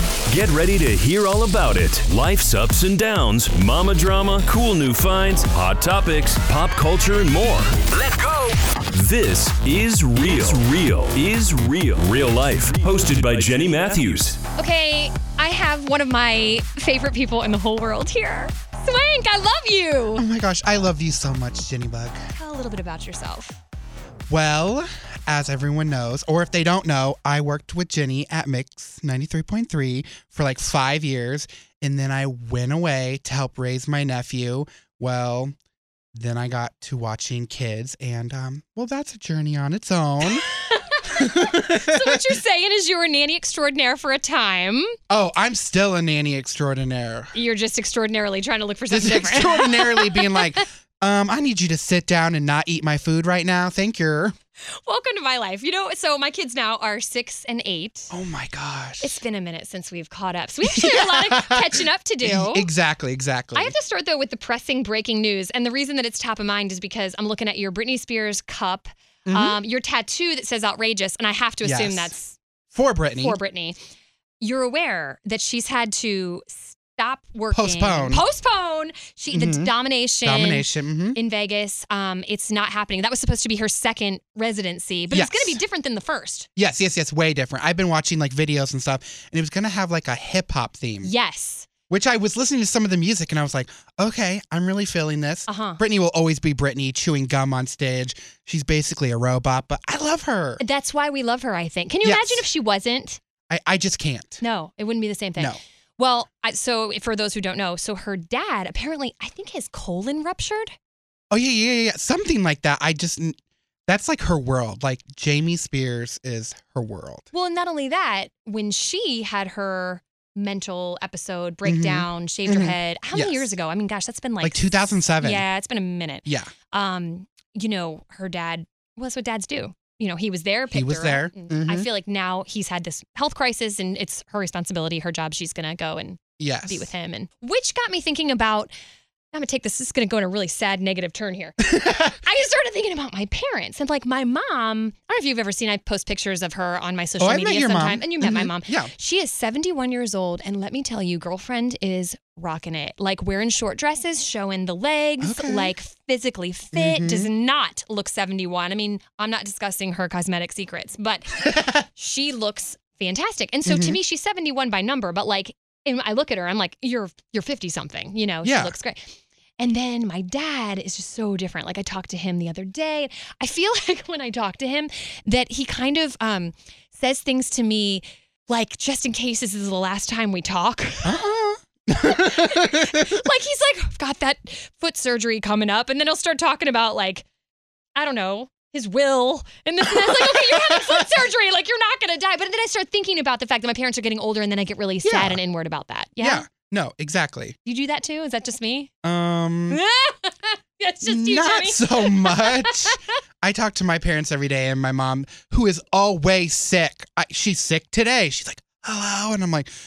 Get ready to hear all about it. Life's ups and downs, mama drama, cool new finds, hot topics, pop culture, and more. Let's go. This is real. Is real. Is real. Real life. Hosted by Jenny Matthews. Okay, I have one of my favorite people in the whole world here. Swank, I love you. Oh my gosh, I love you so much, Jenny Bug. Tell a little bit about yourself. Well, as everyone knows, or if they don't know, I worked with Jenny at Mix 93.3 for like five years. And then I went away to help raise my nephew. Well, then I got to watching kids, and um, well, that's a journey on its own. So what you're saying is you were a nanny extraordinaire for a time. oh, I'm still a nanny extraordinaire. You're just extraordinarily trying to look for Just something different. extraordinarily being like, um, I need you to sit down and not eat my food right now. Thank you. Welcome to my life. You know, so my kids now are six and eight. Oh my gosh. It's been a minute since we've caught up. So we actually have a lot of catching up to do. Exactly, exactly. I have to start though with the pressing breaking news, and the reason that it's top of mind is because I'm looking at your Britney Spears cup, um, your tattoo that says outrageous, and I have to assume Mm-hmm. Yes. that's For Britney. for Britney, You're aware that she's had to stop working, Postpone. postpone. She the Mhm. domination, Domination. mhm. in Vegas. Um, it's not happening. That was supposed to be her second residency, but it's going to be different than the first. Yes, yes, yes. Way different. I've been watching like videos and stuff, and it was gonna have like a hip hop theme. Yes. Which I was listening to some of the music, and I was like, okay, I'm really feeling this. Uh huh. Britney will always be Britney, chewing gum on stage. She's basically a robot, but I love her. That's why we love her. I think. Can you Yes. imagine if she wasn't? I, I just can't. No, it wouldn't be the same thing. No. Well, I, so for those who don't know, so her dad apparently, I think his colon ruptured. Oh yeah, yeah, yeah, yeah. Something like that. I just that's like her world. Like Jamie Spears is her world. Well, and not only that, when she had her mental episode breakdown, shaved her Mhm. head, how many years ago? I mean, gosh, that's been like Like 2007. Yeah, it's been a minute. Yeah. Um, you know, her dad. Well, that's what dads do. You know, he was there. He was her there. and I feel like now he's had this health crisis, and it's her responsibility, her job. She's gonna go and Yes. be with him, and which got me thinking about. I'm gonna take this. This is gonna go in a really sad negative turn here. I just started thinking about my parents and like my mom. I don't know if you've ever seen. I post pictures of her on my social oh, media met sometime, and you met my Mhm. mom. Yeah. She is 71 years old, and let me tell you, girlfriend is rocking it. Like wearing short dresses, showing the legs, Okay. like physically fit, Mhm. does not look 71. I mean, I'm not discussing her cosmetic secrets, but she looks fantastic. And so to Mhm. me, she's 71 by number, but like, and I look at her, I'm like, you're you're 50 something, you know, she looks great. And then my dad is just so different. Like I talked to him the other day. I feel like when I talk to him that he kind of um, says things to me like just in case this is the last time we talk. Uh-uh. like he's like, I've got that foot surgery coming up, and then he'll start talking about like, I don't know, his will and this and like, okay, you're having foot surgery, like you're not gonna die. But then I start thinking about the fact that my parents are getting older, and then I get really sad Yeah. and inward about that. Yeah? yeah. No, exactly. you do that too? Is that just me? Um It's just you, not Jimmy. so much. I talk to my parents every day, and my mom, who is always sick, I, she's sick today. She's like, "Hello," and I'm like,